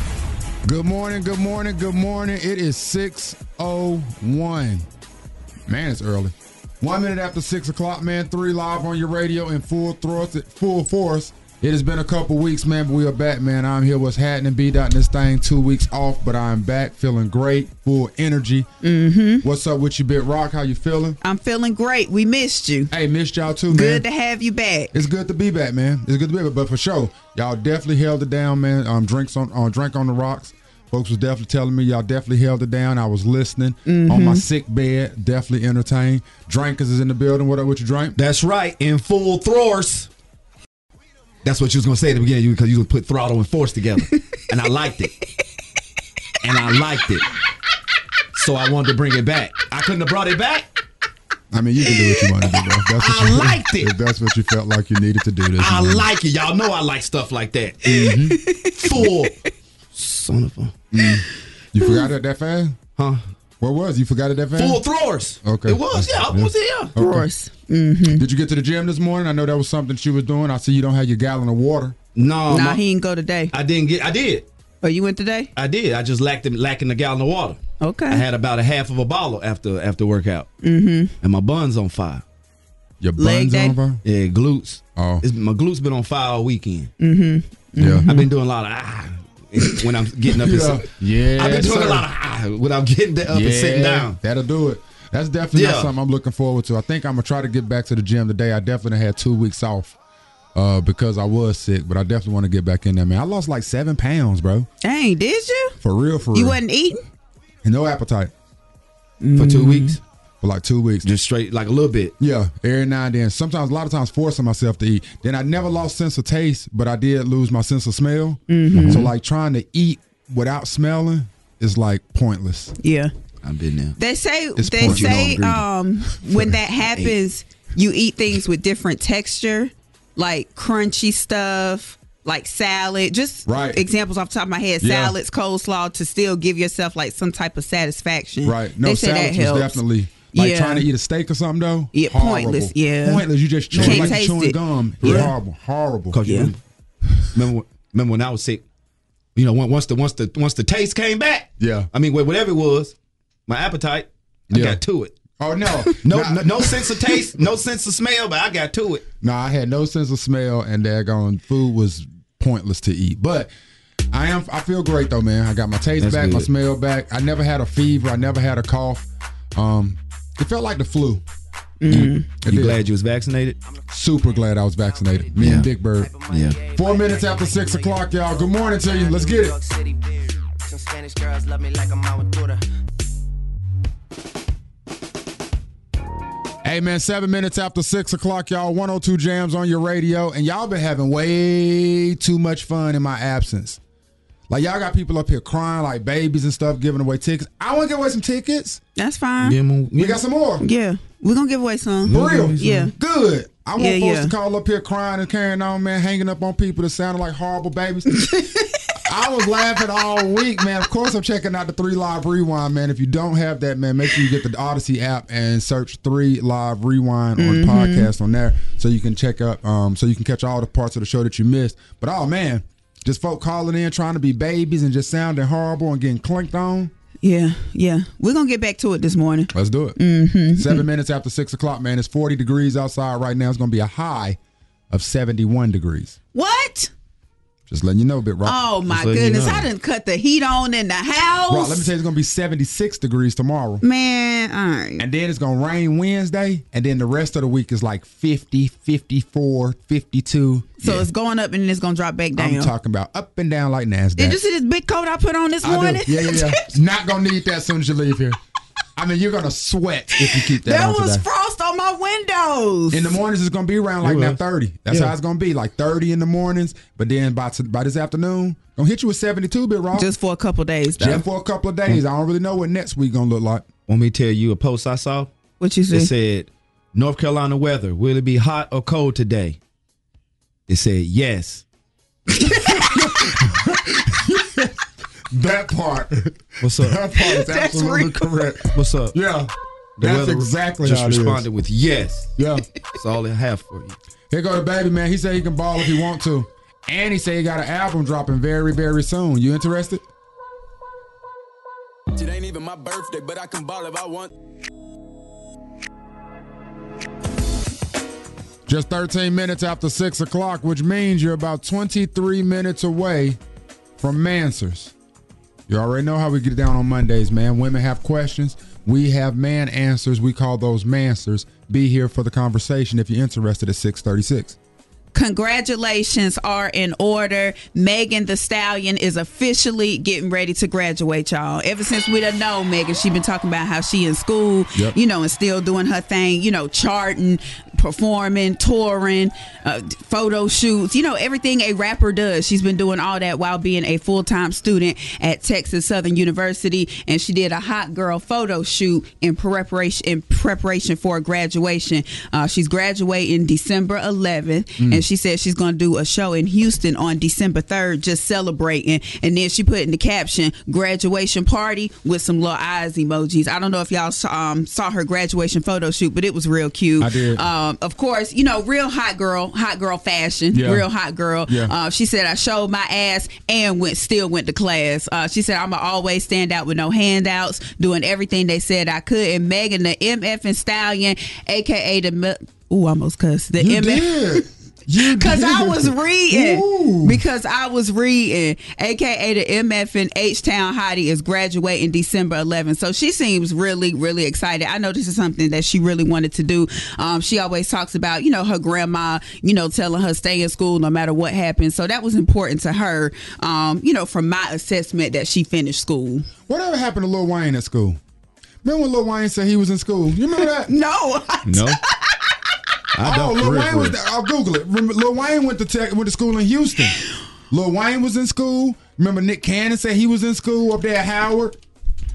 Good morning, good morning, good morning. It is 6.01. Man, it's early. One minute after 6 o'clock, man. Three live on your radio in full thrust, full force. It has been a couple weeks, man, but we are back, man. I'm here. What's happening? B dot this thing two weeks off, but I'm back feeling great, full energy. Mm-hmm. What's up with you, Bit Rock? How you feeling? I'm feeling great. We missed you. Hey, missed y'all too, man. Good to have you back. It's good to be back, man. It's good to be back. But for sure, y'all definitely held it down, man. Um, drinks on on drink on the rocks. Folks was definitely telling me y'all definitely held it down. I was listening on Mm-hmm. my sick bed, definitely entertained. Drinkers is in the building. What up with you, drink? That's right, in full thrust. That's what you was gonna say at the beginning, because you was gonna put throttle and force together, and I liked it, and I liked it. So I wanted to bring it back. I couldn't have brought it back. I mean, you can do what you want to do. Bro. If That's what I you, liked it. If that's what you felt like you needed to do this. I morning. like it. Y'all know I like stuff like that. Full son of a You forgot it that fast? huh? What was you forgot it that fast? Full thrust. Okay. it was. Yeah, I was yeah. Okay. Royce. Did you get to the gym this morning? I know that was something she was doing. I see you don't have your gallon of water. No, nah, my- he didn't go today. I didn't get. I did. Oh, you went today? I did. I just lacked lacking a gallon of water. Okay. I had about a half of a bottle after after workout. Mm-hmm. And my bun's on fire. Your Leg buns day. on fire? Yeah, glutes. Oh. It's, my glutes been on fire all weekend. Yeah. I've been doing a lot of ah when I'm getting up. and sit- Yeah. I've been doing sir. a lot of ah when I'm getting up and sitting down. That'll do it. That's definitely Yeah. not something I'm looking forward to. I think I'm gonna try to get back to the gym today. I definitely had two weeks off uh, because I was sick, but I definitely want to get back in there, man. I lost like seven pounds, bro. Dang, did you? For real, for real. You wasn't eating? no appetite for two weeks. for like two weeks. Just straight like a little bit. Yeah, every now and then. Sometimes, a lot of times, forcing myself to eat. Then I never lost sense of taste, but I did lose my sense of smell. Mm-hmm. So like trying to eat without smelling is like pointless. Yeah. I've been there. They say This they point, you know say I'm greedy. um when that happens, you eat things with different texture, like crunchy stuff, like salad. Just Right. examples off the top of my head, Yeah. salads, coleslaw, to still give yourself like some type of satisfaction. Right? No, they say that salads was helps. definitely like Yeah. trying to eat a steak or something though. Yeah, horrible. pointless, yeah. pointless. You just chewing can't like you're taste chewing it. gum. Yeah. Horrible, horrible. Cause you Yeah. remember, remember when- remember when I was sick. You know, when- once the once the once the taste came back. Yeah. I mean, wh- whatever it was, my appetite. I Yeah. got to it. Oh no, No, Nah, no, no sense of taste, no sense of smell, but I got to it. No, I had no sense of smell, and daggone food was pointless to eat. But I am, I feel great though, man. I got my taste That's back, my good. smell back. I never had a fever. I never had a cough. Um, it felt like the flu. Mm-hmm. It You did. glad you was vaccinated? Super glad I was vaccinated. Me and Yeah. Big Bird. Yeah. Four minutes after six o'clock, y'all. Good morning to you. Let's get it. Some Spanish girls love me like I'm out with daughter. Hey man, seven minutes after six o'clock, y'all. 102 jams on your radio, and y'all been having way too much fun in my absence. Like y'all got people up here crying like babies and stuff, giving away tickets. I want to give away some tickets. That's fine. Yeah, Yeah. man. We got some more. We're gonna give away some. For real. Uh-huh. Yeah. Good. I want Yeah, folks yeah. to call up here crying and carrying on, man, hanging up on people that sounded like horrible babies. I was laughing all week, man. Of course, I'm checking out the Three Live Rewind, man. If you don't have that, man, make sure you get the Odyssey app and search Three Live Rewind on Mm-hmm. podcast on there, so you can check up, um, so you can catch all the parts of the show that you missed. But oh man, just folk calling in trying to be babies and just sounding horrible and getting clinked on. Yeah, yeah. We're gonna get back to it this morning. Let's do it. Mm-hmm. Seven minutes after six o'clock, man. It's 40 degrees outside right now. It's going to be a high of 71 degrees. What? Just letting you know, Bit Rock. Oh my Just letting you goodness! know. I didn't cut the heat on in the house. Rock, let me tell you, it's going to be 76 degrees tomorrow. Man, all right. And then it's going to rain Wednesday. And then the rest of the week is like 50, 54, 52. So Yeah. it's going up and then it's gonna drop back down. I'm talking about up and down like NASDAQ. Did you see this big coat I put on this I do. morning? Yeah, yeah, yeah. Not going to need that as soon as you leave here. I mean, you're going to sweat if you keep that there on was today. frost on my windows. In the mornings, it's gonna be around like It now was. thirty. That's Yeah. how it's gonna be, like thirty in the mornings. But then by t- by this afternoon, gonna hit you with seventy two bit raw. Just Just for a couple days, though. for a couple of days. I don't really know what next week gonna look like. Want me to tell you a post I saw? what you It see? said, North Carolina weather, will it be hot or cold today? It said, yes. That part, What's up? that part is That's absolutely real. correct. What's up? Yeah, The That's weather exactly just how it is. responded with yes. Yeah. That's all I have for you. Here go the baby man. He said he can ball if he want to, and he said he got an album dropping very very soon. You interested? It ain't even my birthday, but I can ball if I want. Just 13 minutes after six o'clock, which means you're about 23 minutes away from Mansers. You already know how we get down on Mondays, man. Women have questions. We have man answers. We call those mansers. Be here for the conversation if you're interested at 636. Congratulations are in order. Megan the Stallion is officially getting ready to graduate, y'all. Ever since we done know Megan, she been talking about how she in school, Yep. you know, and still doing her thing, you know, charting, performing, touring, uh, d- photo shoots, you know, everything a rapper does. She's been doing all that while being a full time student at Texas Southern University, and she did a hot girl photo shoot in preparation in preparation for graduation. Uh, she's graduating December 11th, Mm. and she said she's going to do a show in Houston on December 3rd, just celebrating. And then she put in the caption "graduation party" with some little eyes emojis. I don't know if y'all saw, um, saw her graduation photo shoot, but it was real cute. I did. Um, of course, you know, real hot girl, hot girl fashion, Yeah. real hot girl. Yeah. Uh, she said, "I showed my ass and went still went to class." Uh, she said, "I'ma always stand out with no handouts, doing everything they said I could." And Megan, the MF and Stallion, aka the Mi- ooh, I almost cussed the You MF. did. You Cause did. I was reading. Ooh. Because I was reading. AKA the MF and H Town Hottie is graduating December 11th. So she seems really, really excited. I know this is something that she really wanted to do. Um, she always talks about, you know, her grandma, you know, telling her stay in school no matter what happens. So that was important to her, um, you know, from my assessment that she finished school. Whatever happened to Lil Wayne at school? Remember when Lil Wayne said he was in school? You remember that? No. No. I Oh, don't Lil for real, Wayne for was. real. I'll Google it. Remember, Lil Wayne went to tech, went to school in Houston. Lil Wayne was in school. Remember Nick Cannon said he was in school up there at Howard.